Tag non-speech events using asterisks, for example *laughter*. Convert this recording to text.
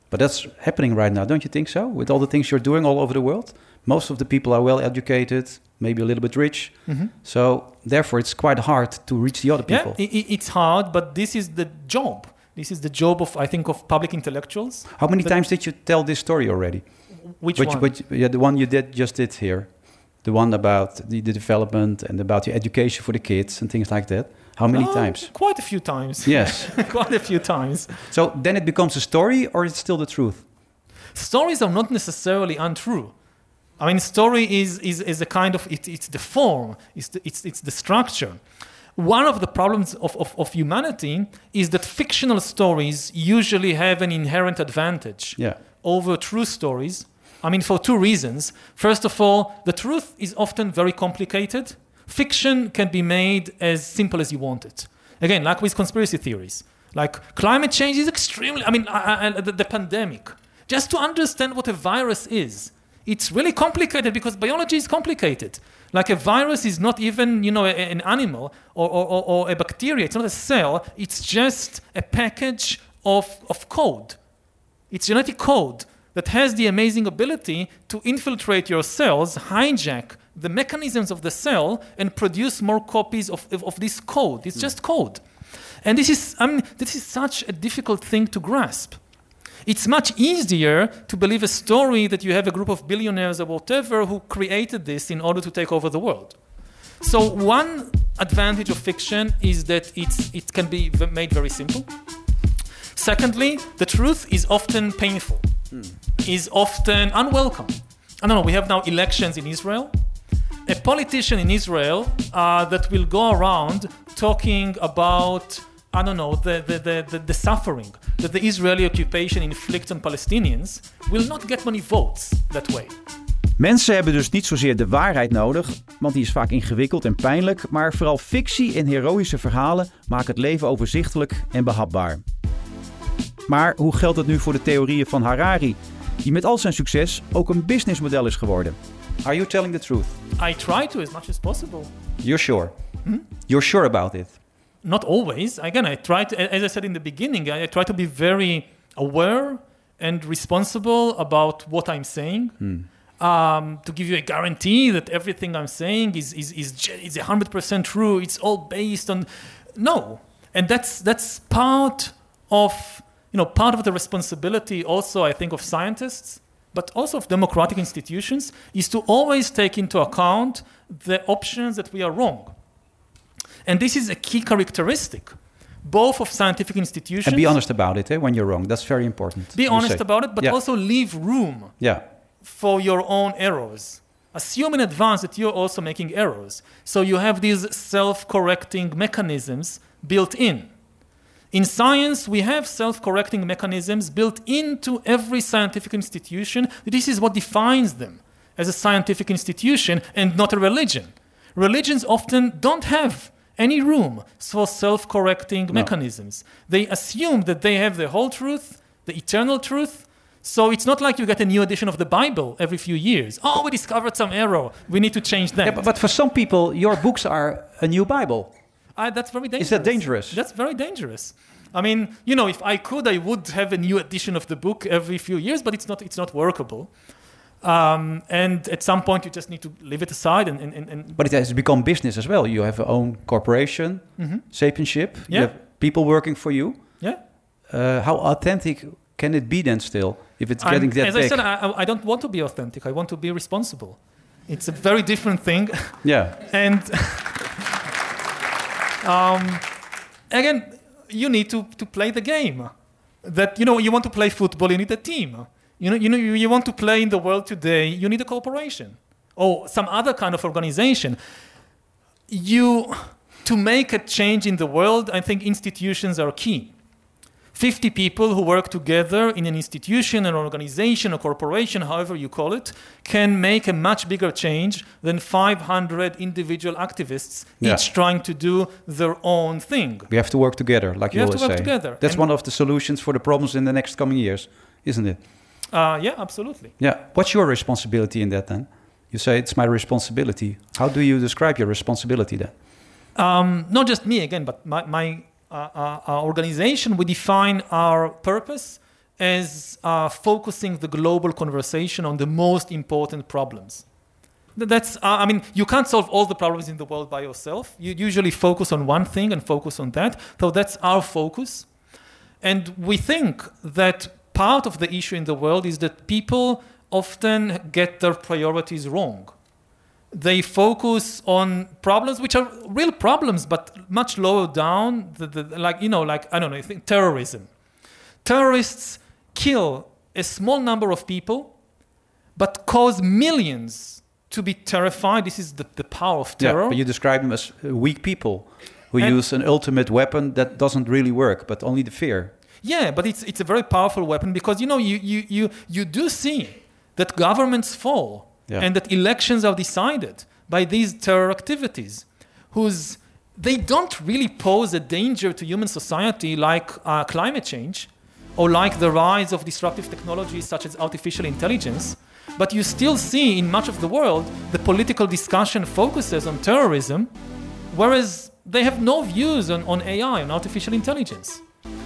But that's happening right now, don't you think so? With all the things you're doing all over the world, most of the people are well educated, maybe a little bit rich. So therefore, it's quite hard to reach the other people. Yeah, it's hard, but this is the job. This is the job of, I think, of public intellectuals. How many times did you tell this story already? Which, one? yeah, the one you did just did here, the one about the, the development and about the education for the kids and things like that. How many Oh, times? Quite a few times. Yes. *laughs* quite a few times. so then it becomes a story, or it's still the truth. stories are not necessarily untrue. I mean, story is, is, is a kind of, it, it's the form, it's the, it's, it's the structure. One of the problems of, of, of humanity is that fictional stories usually have an inherent advantage Yeah. over true stories. I mean, for two reasons. First of all, the truth is often very complicated. Fiction can be made as simple as you want it. Again, like with conspiracy theories. Like climate change is extremely, I mean, I, I, the, the pandemic. Just to understand what a virus is, it's really complicated because biology is complicated. Like a virus is not even, you know, a- an animal or, or, or, a bacteria. It's not a cell. It's just a package of, of code. It's genetic code that has the amazing ability to infiltrate your cells, hijack the mechanisms of the cell, and produce more copies of, of, of this code. It's hmm. just code. And this is, I mean, this is such a difficult thing to grasp. It's much easier to believe a story that you have a group of billionaires or whatever who created this in order to take over the world. So, one advantage of fiction is that it's, it can be made very simple. Secondly, the truth is often painful, hmm. Is often unwelcome. I don't know, we have now elections in Israel. A politician in Israel uh, that will go around talking about, I don't know, the, the, the, the, suffering that the Israeli occupation inflicts on Palestinians will not get many votes that way. Mensen hebben dus niet zozeer de waarheid nodig, want die is vaak ingewikkeld en pijnlijk, maar vooral fictie en heroïsche verhalen maken het leven overzichtelijk en behapbaar. Maar hoe geldt het nu voor de theorieën van Harari, die met al zijn succes ook een businessmodel is geworden? Are you telling the truth? I try to as much as possible. You're sure. You're sure about it. not always. Again, I try to, as I said in the beginning, I, try to be very aware and responsible about what I'm saying. Um, to give you a guarantee that everything I'm saying is is is is hundred percent true. It's all based on no, and that's that's part of you know part of the responsibility also I think of scientists, but also of democratic institutions, is to always take into account the options that we are wrong. And this is a key characteristic, both of scientific institutions. And be honest about it eh, when you're wrong. That's very important. Be honest say. about it, but Yeah. also leave room Yeah. for your own errors. Assume in advance that you're also making errors. So you have these self correcting mechanisms built in. In science, we have self correcting mechanisms built into every scientific institution. This is what defines them as a scientific institution and not a religion. Religions often don't have any room for self correcting mechanisms. They assume that they have the whole truth, the eternal truth. So it's not like you get a new edition of the Bible every few years. Oh, we discovered some error. We need to change that. Yeah, but, but for some people, your books are a new Bible. Uh, that's very dangerous. Is that dangerous? That's very dangerous. I mean, you know, if I could, I would have a new edition of the book every few years, but it's not, it's not workable. Um, and at some point, you just need to leave it aside and, and, and, But it has become business as well. You have your own corporation, Sapienship. Mm-hmm. Yeah. have people working for you. yeah. Uh, how authentic can it be then still if it's I'm- getting that as big? I said, I, I- I don't want to be authentic. I want to be responsible. It's a very different thing. yeah. *laughs* and um, again, you need to, to play the game. That you know, you want to play football, you need a team. You know, you know, you, you want to play in the world today, you need a corporation or some other kind of organization. You to make a change in the world, I think institutions are key. 50 people who work together in an institution, an organization, a corporation, however you call it, can make a much bigger change than 500 individual activists, Yeah. each trying to do their own thing. We have to work together, like you, You have to always work say. together. That's And- one of the solutions for the problems in the next coming years, isn't it? Uh, yeah, absolutely. Yeah. What's your responsibility in that then? You say it's my responsibility. How do you describe your responsibility then? Um, not just me again, but my, my uh, uh, our organization, we define our purpose as uh, focusing the global conversation on the most important problems. That's, uh, I mean, you can't solve all the problems in the world by yourself. You usually focus on one thing and focus on that. So that's our focus. And we think that part of the issue in the world is that people often get their priorities wrong they focus on problems which are real problems but much lower down the, the, like you know like i don't know I think terrorism. Terrorists kill a small number of people but cause millions to be terrified. This is the, the power of terror. Yeah, but you describe them as weak people who And- use an ultimate weapon that doesn't really work, but only the fear. Yeah, but it's, it's a very powerful weapon because you know you, you, you, you do see that governments fall Yeah. and that elections are decided by these terror activities, whose they don't really pose a danger to human society like uh, climate change or like the rise of disruptive technologies such as artificial intelligence. But you still see in much of the world the political discussion focuses on terrorism, whereas they have no views on, on AI, on artificial intelligence.